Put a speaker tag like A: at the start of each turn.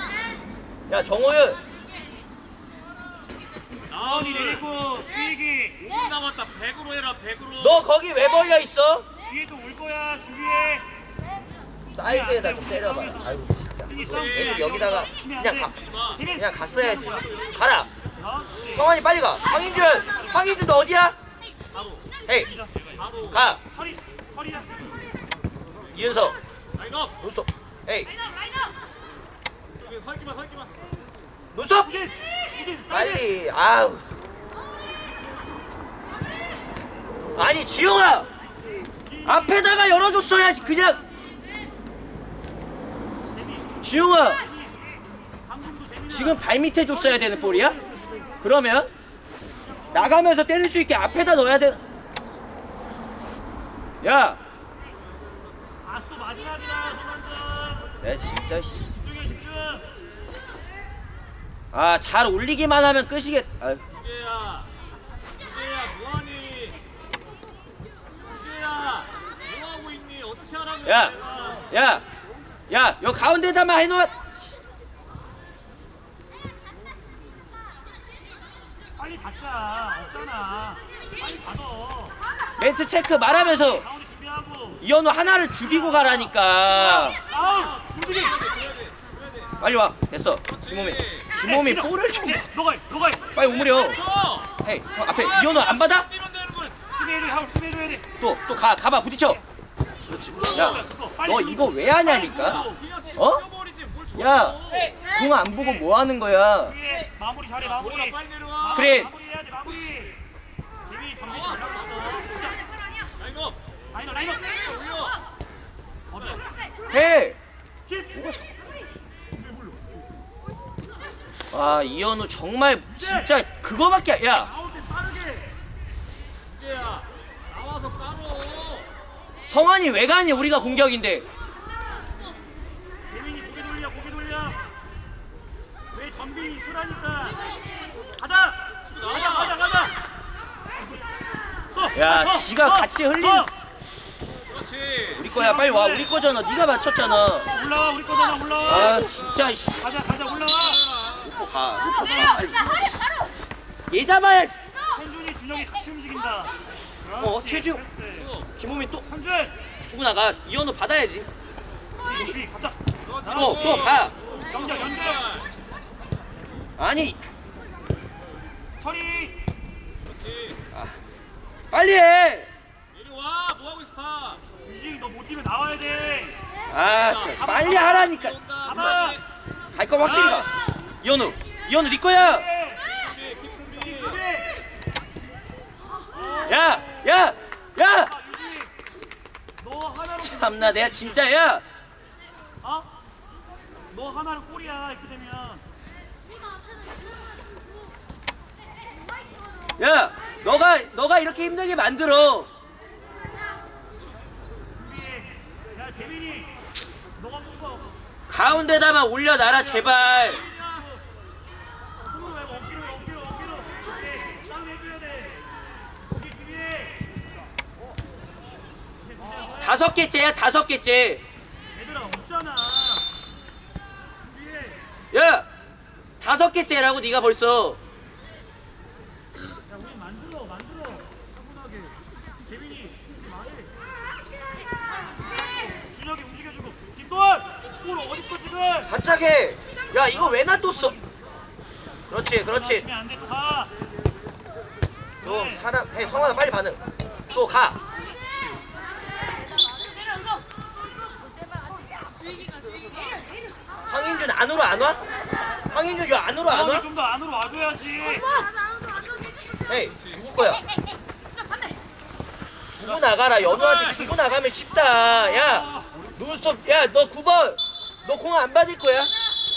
A: 야, 정호윤,
B: 나온이 내리고 뒤에기
C: 5분 남았다 100으로 해라 100으로
A: 너 거기 왜 벌려 있어?
B: 뒤에도 올 거야 준비해.
A: 사이드에다 좀 때려봐. 아이고, 진짜. 계속 여기다가 그냥 가, 그냥 갔어야지. 가라. 성환이 빨리 가. 황인준, 황인준 너 어디야? 에이,
C: 바로
A: 가.
B: 처리 처리야.
A: 이은석,
C: 라인업
A: 논스톱. 에이,
C: 여기 설기만 설기만
A: 논스톱!
B: 우진 우진 사이드.
A: 빨리, 아우. 아니, 지용아! 앞에다가 열어줬어야지, 그냥.
B: 재민아.
A: 지금 발 밑에 줬어야 되는 볼이야? 그러면 나가면서 때릴 수 있게 앞에다 넣어야 돼. 야,
B: 아또 마지막이다.
A: 내 진짜 씨.
B: 집중해 집중.
A: 아, 잘 올리기만 하면 끝이겠. 아,
C: 유재야 뭐하니 유재야 뭐하고 있니 어떻게 하라고
A: 야. 야, 야, 여 가운데다만 해놓아.
B: 빨리 받자. 없잖아. 빨리 받아.
A: 멘트 체크 말하면서
B: 가운데 준비하고.
A: 이현우 하나를 죽이고 가라니까.
B: 아우.
A: 빨리 와. 됐어. 김호민. 김호민 볼을 좀.
B: 너가 해, 너가 해.
A: 빨리 오므려.
C: 쳐!
A: 헤이, 형 앞에 이현우 안 받아?
B: 돼.
A: 또, 또 가, 가봐, 부딪혀. 야, 너 이거 왜 하냐니까? 어? 야, 공 안 보고 뭐 하는 거야?
B: 마무리 잘해, 마무리.
A: 스크린.
B: 마무리 해야 돼.
A: 와, 이현우 정말 진짜 그거밖에 안- 야,
B: 가운데 빠르게.
C: 유재야 나와서 따로
A: 성환이 왜 가니? 우리가 공격인데.
B: 재민이 고개 돌려, 고개 돌려. 왜 전빈이 수라니까. 가자. 가자, 가자, 가자. 서,
A: 야,
B: 서,
A: 지가
B: 서,
A: 같이 흘린-
B: 서.
C: 그렇지
A: 우리 거야, 빨리 와. 우리 거잖아. 네가 맞췄잖아.
B: 올라와, 우리 거잖아, 올라와.
A: 아, 진짜 씨.
B: 가자, 가자, 올라와.
A: 놓고 가. 놓고 가. 빨리. 얘 잡아야.
B: 현준이, 준혁이 같이 움직인다.
A: 어.
B: 패스.
A: 김호민 또
B: 현준.
A: 주고 나가. 이현우 받아야지.
B: 뒤, 가자.
A: 또, 또 가.
B: 연결, 연결.
A: 아니,
B: 처리.
C: 그렇지
A: 아, 빨리 해.
C: 내려와 뭐 하고 있어 다
B: 유진이 너 못 뛰면 나와야 돼.
A: 아, 저, 빨리 하라니까.
B: 가봐.
A: 갈 거면 확실히 가. 이현우, 이현우 네 거야.
C: 준비
B: 준비.
A: 야, 야, 야.
B: 너 하나로.
A: 참나, 내가 진짜 야.
B: 어? 너 하나로 골이야 이렇게 되면.
A: 야, 너가 너가 이렇게 힘들게 만들어.
B: 야 재민이. 너가 묶어.
A: 가운데다만 올려 놔라 제발.
B: 손으로 말고 어깨로 어깨로 어깨로. 오케이. 싸움 해줘야 돼. 오케이 준비해. 이제 주세요.
A: 다섯 개째야 다섯 개째.
B: 얘들아 없잖아. 준비해
A: 야 다섯 개째라고 네가 벌써.
B: 자 우리 만들어 만들어. 차분하게. 재민이 말해. 준혁이 움직여주고. 김도환 볼 어딨어 지금?
A: 갑자기 야 이거 왜 놔뒀어? 그렇지 그렇지.
B: 안돼
A: 또 사람 해 성환아 빨리 반응. 또 가 황인준 안으로 안 와? 황인준 이 안으로 안 와?
B: 좀더 안으로 와줘야지
A: 에이 누구 거야? 주고 나가라 연우한테 주고 나가면 쉽다 야 논스톱 야너 9번 너 공 안 받을 거야?